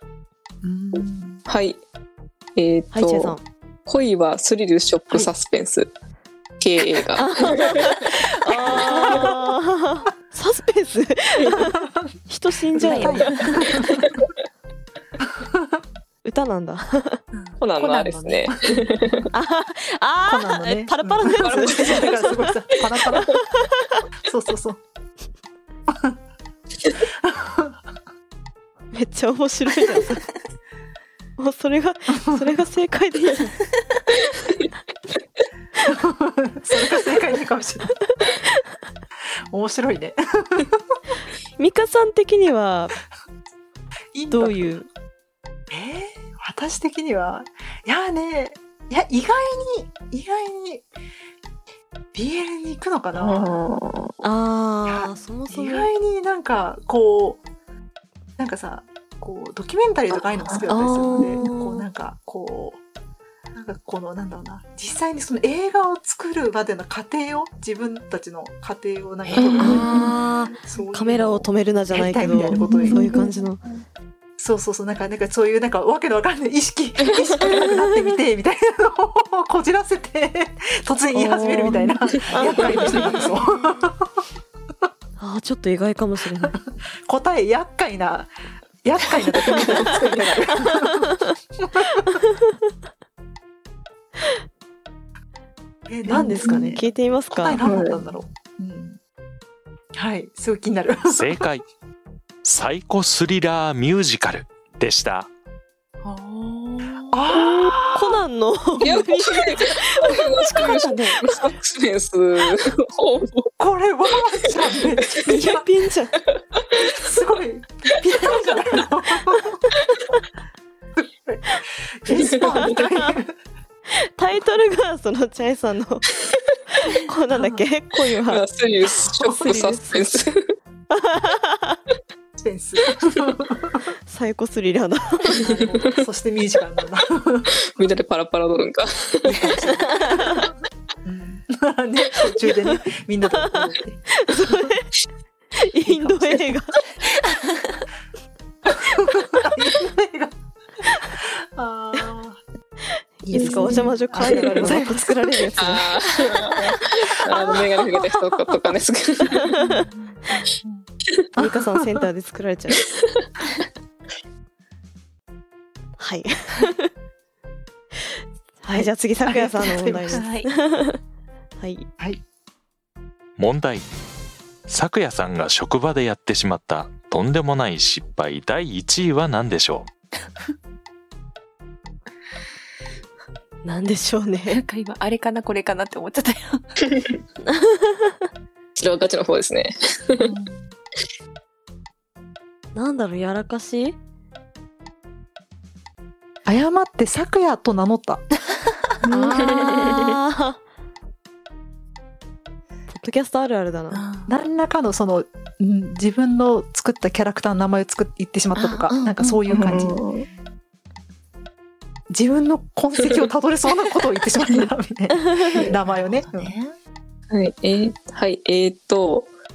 うんはい。えーっはいチェと、さん恋はスリル、ショッはク、いサスペンス。系映画。あーサスペンス人死 んじゃうよ歌なんだコナンのあれですね。あコナあンのねパラパラのパラパやラつだからすごいさパラパ ラ。そうそうそう。めっちゃ面白いじゃんそれもうそ れがそれが正解でいいじゃんそれが正解なのかもしれない。面白いね。美香さん的にはどうういうえー私的にはいやねいや意外に意外に BL に行くのかなああいあそもそ意も外になんかこうなんかさこうドキュメンタリーとかああいうのも好きだったりするのであーこうなんかこうなんかこのなんだろうな実際にその映画を作るまでの過程を自分たちの過程をなんか撮るあーそういうのカメラを止めるなじゃないけどやりたいみたいなことを言うそういう感じのそうそうそうなんかなんかそういうなんかわけのわかんない意識意識がなくなってみてみたいなのをこじらせて突然言い始めるみたいな 役割の人なんですよあーちょっと意外かもしれない答え厄介な厄介な時に作りたがるえ何 何でですすかかねね聞いてみます答えか何だったんだろう、うん、はいすごい気になる正解サイコスリラーミュージカルでしたあコナンのあ。いや、これ、近かったね。サスペンス。ほぼーこれわーちゃんめっちゃニアピンじゃんすごいぴったりじゃない のエスパーみたいなタイトルがそ のチャイさんのこうなんだっけ恋まはあスリル、ショック、サスペンス。センス サイコスリラーだそしてミュージカルなんだ、みんなでパラパラ乗るんか。ね途中でねみんなとこうねインド映画あーいつかお邪魔女カーニバルの後作られるやつねあーあの、メガネかけた人と かですけど。ミカさんセンターで作られちゃう はいはいじゃあ次さくやさんの問題ですはい。はいはい問題さくやさんが職場でやってしまったとんでもない失敗第1位は何でしょなんでしょうなねんか今、あれかな、これかなって思っちゃったよ。それはガチの方ですね。 なんだろうやらかし誤って昨夜と名乗った あーポッドキャストあるあるだな何らかのそのうん自分の作ったキャラクターの名前を作っ言ってしまったとかあうんなんかそういう感じうん自分の痕跡をたどれそうなことを言ってしまったみたいな名前をねうんはい、えーはい、えーっと、